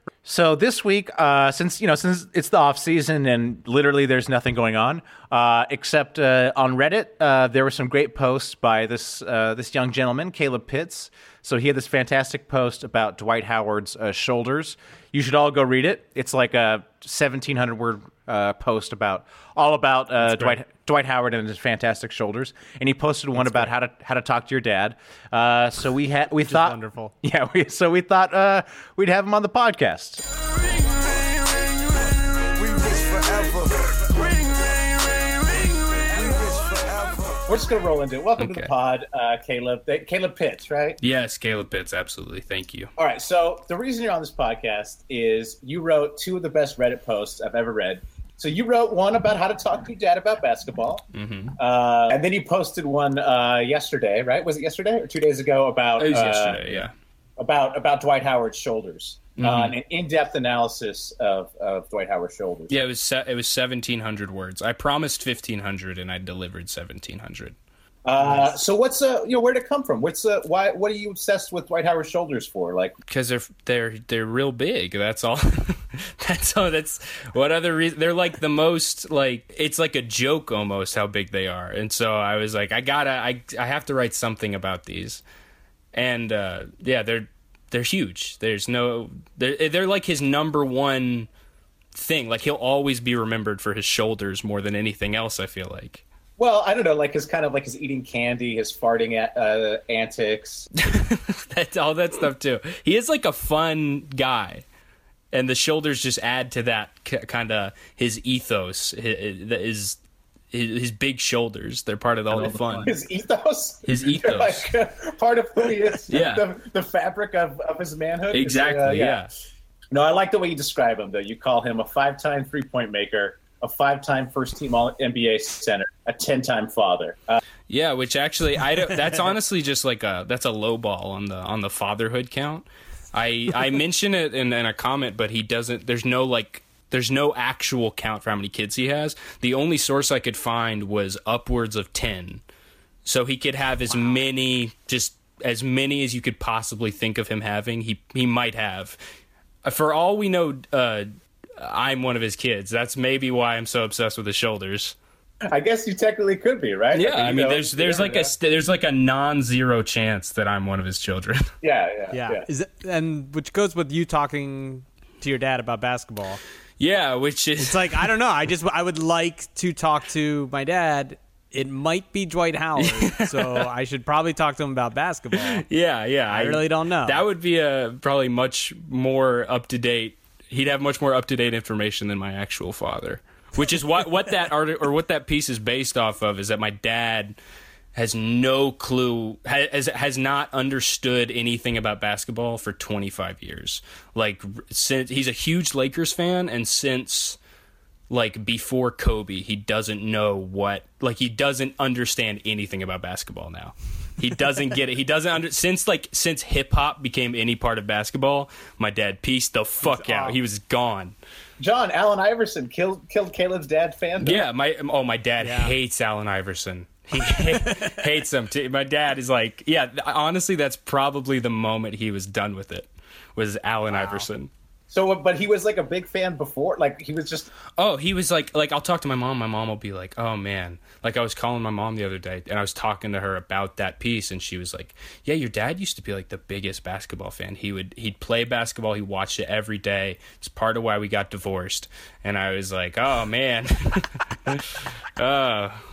So this week, uh, since you know, since it's the off season and literally there's nothing going on, uh, except uh, on Reddit, uh, there were some great posts by this uh, this young gentleman, Caleb Pitts. So he had this fantastic post about Dwight Howard's uh, shoulders. You should all go read it. It's like a 1,700 word uh, post about all about uh, Dwight Dwight Howard and his fantastic shoulders. And he posted one about how to how to talk to your dad. Uh, so we had we thought wonderful. Yeah, we, so we thought uh, we'd have him on the podcast. We rich forever. We rich forever. We're just gonna roll into it. Welcome to the pod, uh, Caleb. Th- Caleb Pitts, right? Yes, Caleb Pitts, absolutely. Thank you. All right. So the reason you're on this podcast is you wrote two of the best Reddit posts I've ever read. So you wrote one about how to talk to your dad about basketball, Mm-hmm. uh, and then you posted one uh, yesterday, right? Was it yesterday or two days ago about It was uh, yesterday, yeah. about about Dwight Howard's shoulders, uh, an in-depth analysis of, of Dwight Howard's shoulders. Yeah, it was se- it was seventeen hundred words. I promised fifteen hundred, and I delivered seventeen hundred. Uh, so what's uh, you know, where'd it come from? What's uh, why? What are you obsessed with Dwight Howard's shoulders for? Like, because they're they're they're real big. That's all. that's all. That's what other reason? They're like the most like it's like a joke almost how big they are. And so I was like, I gotta, I I have to write something about these. And uh, yeah, they're they're huge. There's no they're they're like his number one thing. Like he'll always be remembered for his shoulders more than anything else. I feel like. Well, I don't know, like his kind of like his eating candy, his farting uh, antics. That's all that stuff too. He is like a fun guy, and the shoulders just add to that kind of his ethos. His, his his big shoulders. They're part of all the fun. His ethos. His ethos. like uh, part of who he is. Yeah. The, the fabric of, of his manhood. It's like, Exactly. uh, yeah. No, I like the way you describe him, though. You call him a five time three point maker, a five time first team All NBA center, a 10 time father. Uh, Yeah, which actually I don't, that's honestly just like a that's a low ball on the on the fatherhood count. I I mention it in, in a comment, but he doesn't. There's no like there's no actual count for how many kids he has. The only source I could find was upwards of ten, so he could have as many just as many as you could possibly think of him having. He he might have. For all we know, uh, I'm one of his kids. That's maybe why I'm so obsessed with his shoulders. I guess you technically could be, right? Yeah, I You mean, know, there's there's yeah, like yeah. a there's like a non-zero chance that I'm one of his children. Yeah, yeah, Yeah. yeah. Is it, and which goes with you talking to your dad about basketball. yeah, which is It's like I don't know. I just I would like to talk to my dad. It might be Dwight Howard, so I should probably talk to him about basketball. yeah, yeah. I, really don't know. That would be a probably much more up to date. He'd have much more up to date information than my actual father. Which is what what that art or what that piece is based off of is that my dad has no clue has has not understood anything about basketball for 25 years. Like since he's a huge Lakers fan and since like before Kobe, he doesn't know what like he doesn't understand anything about basketball now. He doesn't get it. He doesn't under since like since hip hop became any part of basketball. My dad pieced the fuck out. He was gone. John, Allen Iverson killed killed Caleb's dad fan. Yeah, my oh my dad hates Allen Iverson. He hates him. Too. My dad is like, yeah. Honestly, that's probably the moment he was done with it. Was Allen Iverson. So, but he was like a big fan before. Like he was just Oh, he was like, like I'll talk to my mom. My mom will be like, oh man, like I was calling my mom the other day, and I was talking to her about that piece, and she was like, yeah, your dad used to be like the biggest basketball fan. He would he'd play basketball. He watched it every day. It's part of why we got divorced. And I was like, oh man, uh,